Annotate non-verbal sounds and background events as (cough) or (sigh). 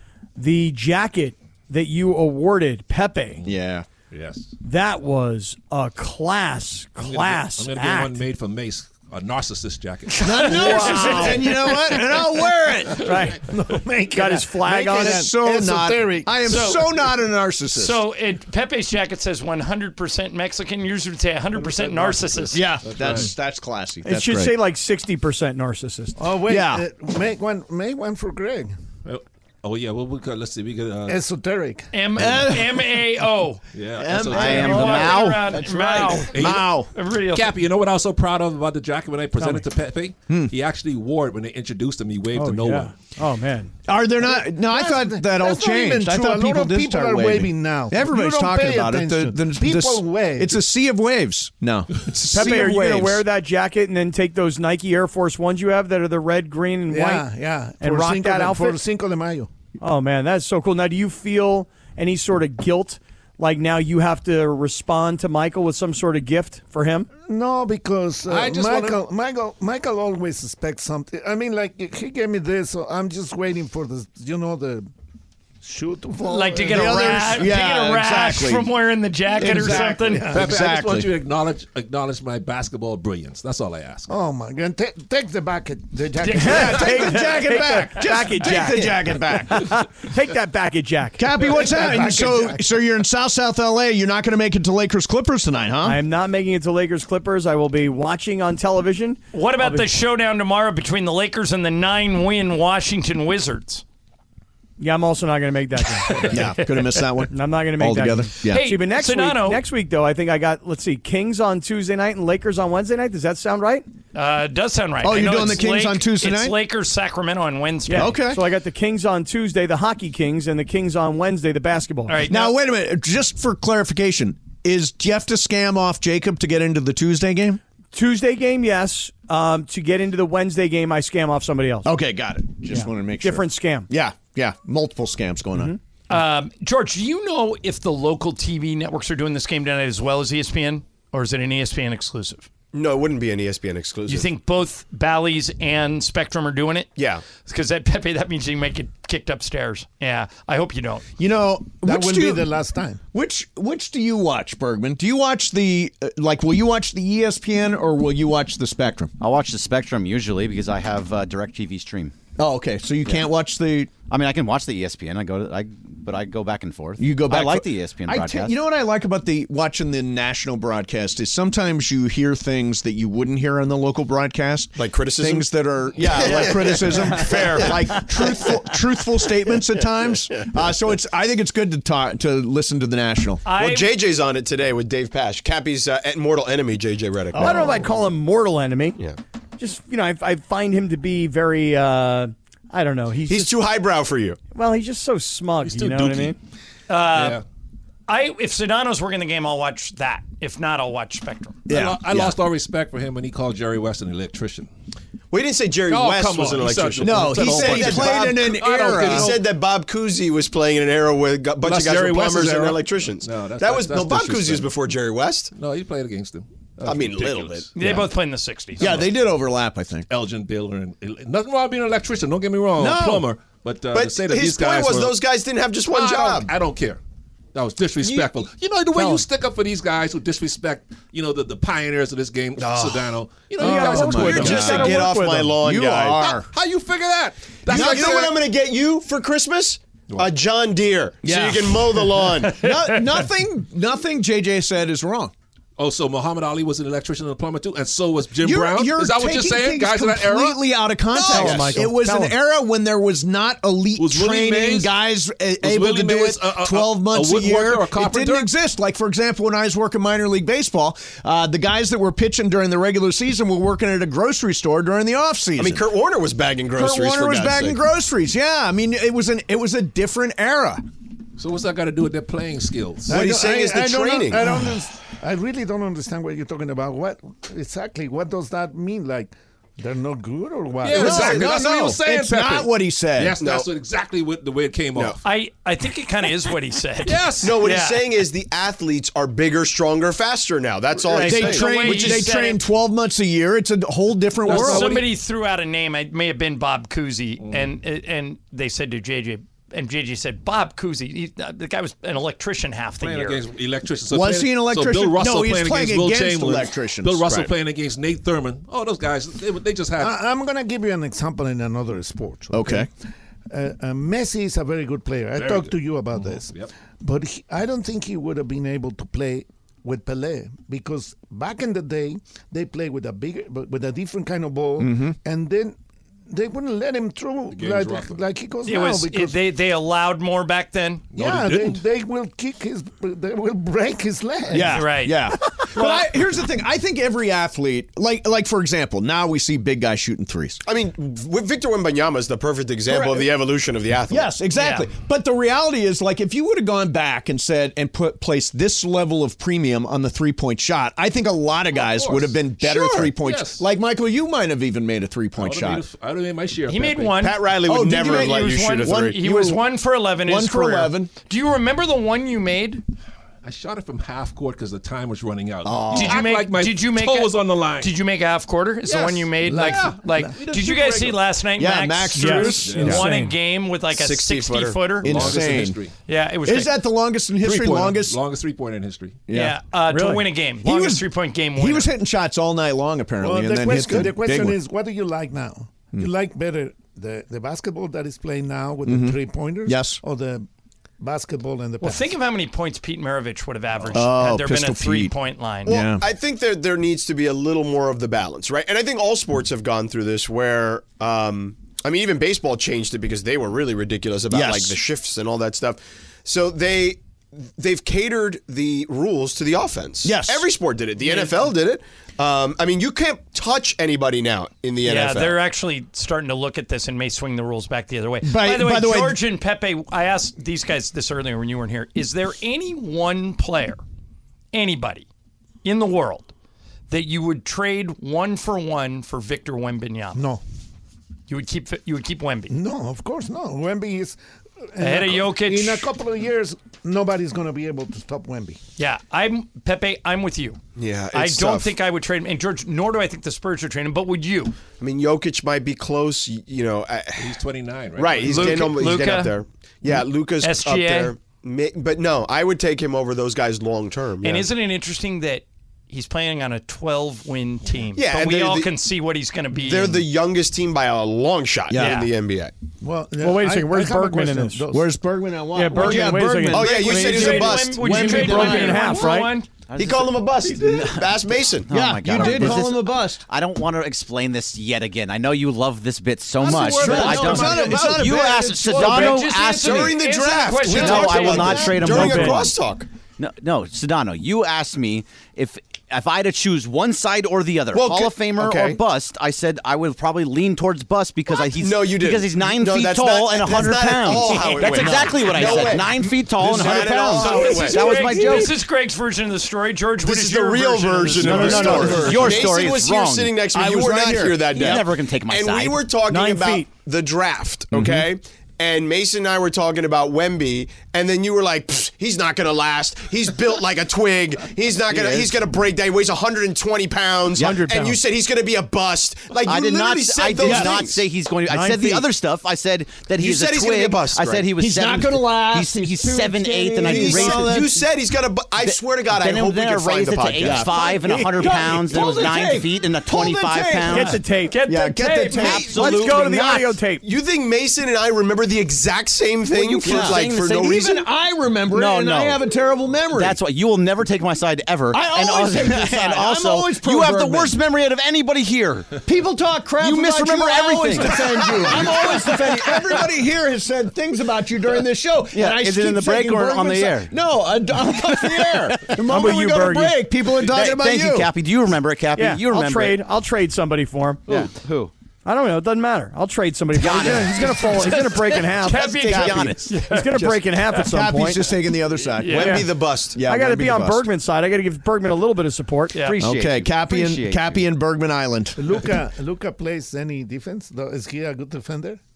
The jacket that you awarded Pepe, Yeah. Yes. that was a class, I'm gonna class get- I'm gonna act. get one made for Mace, a (laughs) narcissist jacket. And you know what? And I'll wear it. (laughs) right. Make Got it his a- flag make on it it. a- so not. esoteric. I am so, So- not a narcissist. So it, Pepe's jacket says 100% Mexican. Yours would say 100% narcissist. yeah, that's that's, classy. It should say like 60% narcissist. Oh wait, Yeah. uh, make one, make one for Greg. Oh, oh yeah. Well, we got. Let's see. We got. Uh, Esoteric. M M A O. yeah. M- so- I am Walking the Mao. around- right. Mao. Mao. Everybody else. Cappy, you know what I was so proud of about the jacket when I presented to Pepe? He actually wore it when they introduced him. He waved oh, to no yeah. one. Oh, man. Are there not? No, I thought that all that's not even changed. I true. A thought lot people of did people start are waving. waving now. Everybody's You don't talking pay about it. The- attention. the- the- People wave. It's a sea of waves. No, it's a Pepe, sea are of you going waves. to wear that jacket and then take those Nike Air Force ones you have that are the red, green, and Yeah, white? yeah. And for rock Cinco that de, outfit? for Cinco de Mayo. Oh man, that's so cool. Now, do you feel any sort of guilt? Like now you have to respond to Michael with some sort of gift for him? No, because uh, I just wanna- (laughs) Michael, Michael, Michael always expects something. I mean, like he gave me this, so I'm just waiting for the, you know, the shoe to fall. Like to get, The a, others- ra- to get yeah, a rash exactly. from wearing the jacket Exactly. or something. Yeah. Pepe, I just Exactly. want you to acknowledge acknowledge my basketball brilliance. That's all I ask. Oh my God! Ta- take the bucket, (laughs) the jacket. Yeah, take the (laughs) jacket back. Just jacket, take the jacket back. Take that back at Jack. (laughs) Cappy, what's happening? Jacket So, jack. so you're in South South LA. You're not going to make it to Lakers Clippers tonight, huh? I am not making it to Lakers Clippers. I will be watching on television. What about the showdown tomorrow between the Lakers and the nine-win Washington Wizards? Yeah, I'm also not going to make that game. (laughs) yeah, could have missed that one. I'm not going to make Altogether? that game. Yeah. Hey, See, but next Sedano. week, next week though, I think I got let's see, Kings on Tuesday night and Lakers on Wednesday night. Does that sound right? Uh, it does sound right. Oh, I you're know doing the it's Kings on Tuesday it's night? Lakers, Sacramento on Wednesday. Okay. So I got the Kings on Tuesday, the hockey Kings, and the Kings on Wednesday, the basketball. All right. Now, wait a minute. Just for clarification, is do you have to scam off Jacob to get into the Tuesday game? Tuesday game, yes. Um, to get into the Wednesday game, I scam off somebody else. Okay, got it. Just wanted to make Different sure. scam. Yeah, yeah. Multiple scams going on. Um, George, do you know E if the local TV networks are doing this game tonight as well as ESPN, or is it an ESPN exclusive? No, it wouldn't be an E ESPN exclusive. You think both Bally's and Spectrum are doing it? Yeah. Because that (laughs) Pepe, that means you might get kicked upstairs. Yeah. I hope you don't. You know, Mm-hmm. That which will do be you- the last time. Which which do you watch, Bergman? Do you watch the uh, like? Will you watch the E ESPN or will you watch the Spectrum? I'll watch the Spectrum usually because I have uh, Direct TV stream. Oh, okay. So you can't watch the. I mean, I can watch the E ESPN. I go to I, but I go back and forth. You go back. I like for- the E ESPN I te- broadcast. you know what I like about the watching the national broadcast is sometimes you hear things that you wouldn't hear on the local broadcast, Like criticism? Things that are (laughs) yeah, like criticism, fair, like truthful truthful statements (laughs) at times. Uh, so it's I think it's good to talk to listen to the national. Well, I- JJ's on it today with Dave Pash, Cappy's uh, mortal enemy, JJ Redick. Oh, I don't know if I'd call him mortal enemy. Yeah. Just you know, I, I find him to be very. Uh, I don't know. He's, He's just, too highbrow for you. well. He's just so smug. you too know what I dookie. mean? yeah. Uh, I If Sedano's working the game, I'll watch that. If not, I'll watch Spectrum. I, lo- I lost all respect for him when he called Jerry West an electrician. We didn't say Jerry Oh, West come was on. an He said- electrician. No, Said he a whole said bunch he of played Bob- in an I don't era. think He so. said that Bob Cousy was playing in an era with a bunch of That's guys Jerry were West's plumbers and era. electricians. No, that's- that was that's no Bob Cousy disrespect. was before Jerry West. No, he played against him. That I was mean, a little ridiculous. They both play in the 60s. yeah, they did overlap. I think. Elgin Baylor and nothing wrong with being an electrician. Don't get me wrong, No. a plumber. But, uh, to But say that his these point guys was were- those guys didn't have just one I job. don't, I don't care. That was disrespectful. You, know the way you stick up for these guys who disrespect. You know the, the pioneers of this game, Ah. Sedano. You know Oh you guys are work too with You're them. young. just I a gotta get work off with my them. lawn You guy. are. How, how you figure that? That's You know, like you know saying- what I'm going to get you for Christmas? A John Deere, so you can (laughs) mow the lawn. no, nothing, nothing JJ said is wrong. Oh, so Muhammad Ali was an electrician and a plumber too, and so was Jim You're, Brown. you're Is that what you're taking saying, things guys? In that era, completely out of Tell context. him, Michael. It was Oh Tell an him. era when there was not elite Was Willie training Mays- guys a- was able Willie to do Mays it a- a- 12 a months a, woodworker year. or a it carpenter? didn't exist. Like, for example, when I was working minor league baseball, uh, the guys that were pitching during the regular season were working at a grocery store during the offseason. I mean, Kurt Warner was bagging Kurt groceries. Warner for was God's bagging sake. groceries. Yeah, I mean, it was an it was a different era. so what's that got to do with their playing skills? What I he's don't- saying I- is the I don't know- training. I don't. underst- I really don't understand what you're talking about. What exactly? What does that mean? Like they're not good or what? Yeah, What- exactly. no, That's what no. he was saying. It's Pepe. not what he said. Yes, No. that's what, exactly what the way it came off. I, I think it kind of is what he (laughs) said. Yes. No, what Yeah. he's saying is the athletes are bigger, stronger, faster now. That's all he's They saying. The way train you they said train it. 12 months a year. It's a whole different That's world. so- Somebody threw out a name. It may have been Bob Cousy, Mm. and and they said to JJ, and JJ said Bob Cousy. He, uh, the guy was an electrician half the playing year. against electricians. So Was playing- he an So electrician? Bill Russell No, he was playing, playing against Will against Chamberlain. electricians. Bill Russell Right. playing against Nate Thurman. Oh, those guys, they, they just had. Oh, I, I'm gonna give you an example in another sport. Okay. Uh, uh, Messi is a very good player. I talked to good. Mm-hmm. you about this, Yep. but he, I don't think he would have been able to play with Pelé because back in the day they played with a bigger, but with a different kind of ball, Mm-hmm. and then they wouldn't let him through game's like, rougher. like he goes It now was because they they allowed more back then. yeah, they they, didn't. they will kick his, they will break his leg. Yeah. Right. (laughs) Yeah. but I, here's the thing. I think every athlete, like like for example, now we see big guys shooting threes. I mean, w- Victor Wembanyama is the perfect example of the evolution of the athlete. Yes, exactly. Yeah. But the reality is, like, if you would have gone back and said and put placed this level of premium on the three point shot, I think a lot of guys course. would have been better Sure, three points. yes. Like Michael, you might have even made a three I point would've made shot. a- I would have made my share. He Pepe. made one. Pat Riley Oh, would did you never make- have let he you was shoot one- a three. one- He You was were- one for eleven. in one his for career. 11. Do you remember the one you made? I shot it from half court because the time was running out. Oh. Did you make? Like my did you make? toe a- was on the line. Did you make a half quarter? Is the Yes. one you made like Yeah. like? We don't Did you shoot guys see regular. last night? Yeah, Max, Max Drews. Drews won a Insane. game with like a 60 sixty, footer. footer. Longest in Insane. history. Yeah, it was. Is big. that the longest in history? Three-pointer. Longest? Longest three pointer in history. Yeah, uh, to Really? win a game, He longest was- three point game. Winner. He was hitting shots all night long, apparently, Well, and the then hit question, the the question big Hmm. is, what do you like now? You like better the, the basketball that is playing now with the three pointers? Mm-hmm. Yes. Or the basketball and the Well, pass? think of how many points Pete Maravich would have averaged Oh, had there been Pistol a Pete. three point line. Well, Yeah. I think there there needs to be a little more of the balance, right? And I think all sports have gone through this where um I mean even baseball changed it because they were really ridiculous about Yes. like the shifts and all that stuff. So they they've catered the rules to the offense. Yes. Every sport did it. The NFL did it. Um, I mean you can't touch anybody now in the yeah, NFL. they're actually starting to look at this and may swing the rules back the other way. By- the way, by the way- George and Pepe, I asked these guys this earlier when you weren't here. Is there any one player, anybody in the world, that you would trade one for one for Victor Wembanyama? no. You would keep you would keep Wemby. No, of course not. Wemby is uh, Ahead of Jokic. In a couple of years, nobody's going to be able to stop Wemby. Yeah, I'm Pepe. I'm with you. Yeah, I it's don't tough. think I would trade him, and George, nor do I think the Spurs would trade him. But would you? I mean, Jokic might be close. y- You know, I, He's 29, right? right? He's, Luka- getting, almost- he's getting Luka? up there. Yeah, Luca's up SGA? there. Ma- But no, I would take him over those guys long term. And yeah. isn't it interesting that he's playing on a 12 win team? Yeah, but and we they're all the- can see what he's going to be. they're in- the youngest team by a long shot Yeah. in the NBA. Well, Well, wait a second, where's have a Bergman in question. this? Those- Where's Bergman? I want. Yeah, Well, Bergman, wait a second. Oh yeah, you Would said you he's a trade bust. Wem- Would you Wemby trade broken Wemby in half, right? One? He called him a bust. Bass Mason. Yeah, Oh, my you God. did This call is- him a bust. I don't want to explain this yet again. I know you love this bit so much. word but about I it. don't. It's not a- it's not a you bit, asked it's Sedano Just asked answer me. During the Answer the draft, question. we No, talked I will about not that trade him during one a bit. crosstalk. No, no, Sedano, you asked me if if I had to choose one side or the other, Well, Hall c- of Famer okay. or bust. I said I would probably lean towards bust because I, he's No, you didn't. because he's nine No, feet that's tall not- and that's hundred not at pounds. all how it that's went. exactly what I No said. way. Nine feet tall This and is hundred not at all pounds. how it went. that was my Greg's- joke. This is Craig's version of the story. George, what This is, is the your real version of of the the story? no, no, this story. is your Jason story, was it's here wrong. sitting next to me. I You was were right not here. here that You day. never can take my and side. Mm-hmm. we were talking Nine about feet. the draft, okay? And Mason and I were talking about Wemby, and then you were like, "Pfft, "He's not gonna last. He's built like a twig. He's not gonna. he's gonna break down. He weighs 120 pounds. And 100 you pounds. said he's gonna be a bust. Like I you did not. literally said I those did not things. say he's going. to I Nine said feet. the other stuff. I said that You he's said a he's twig. gonna be a bust, I said right? he was. He's seven, not gonna last. He's, He's he's too seven eighth, and I He raised said- it. you said he's gonna. bu- I swear to God, I then hope we then I can find raised the it to eight podcast. five and Hey, hundred Johnny, pounds. Then it pull was the nine tape. feet and a Pull the twenty-five tape. pounds. Get the tape. Get Yeah, the get the tape. tape. man. Absolutely Let's go to the not. audio tape. You think Mason and I remember the exact same thing you for, keep like saying the for same- no Even reason? I remember No, it, and I no. have a terrible memory. That's why you will never take my side ever. I and always also, take your side. (laughs) And I'm also, always pro you have the Bergman. worst memory out of anybody here. People talk crap. You about misremember you. I always everything. defend you. (laughs) I'm always defending. Everybody here has said things about you during this show. Yeah, and I is it keep in the break taking or on Bergman's the side. air? No, I- I'm off (laughs) the air. The moment about we you, go to Bergie? break, people are talking Th- about Thank you, Cappy. Do you remember it, Cappy? Yeah, you remember I'll trade. It. I'll trade somebody for him. Yeah. Who? I don't know. It doesn't matter. I'll trade somebody. For him. He's, gonna, he's gonna fall. He's gonna break in half. Just He's take gonna- Giannis. He's gonna break in half at some Cappy's point. just taking the other side. Yeah. Wemby the bust. Yeah, I got to Wemby be the on bust. Bergman's side. I got to give Bergman a little bit of support. Yeah. Appreciate Okay, you. Cappy Appreciate and Cappy you. and Bergman Island. Luca, Luca plays any defense? Though, Is he a good defender?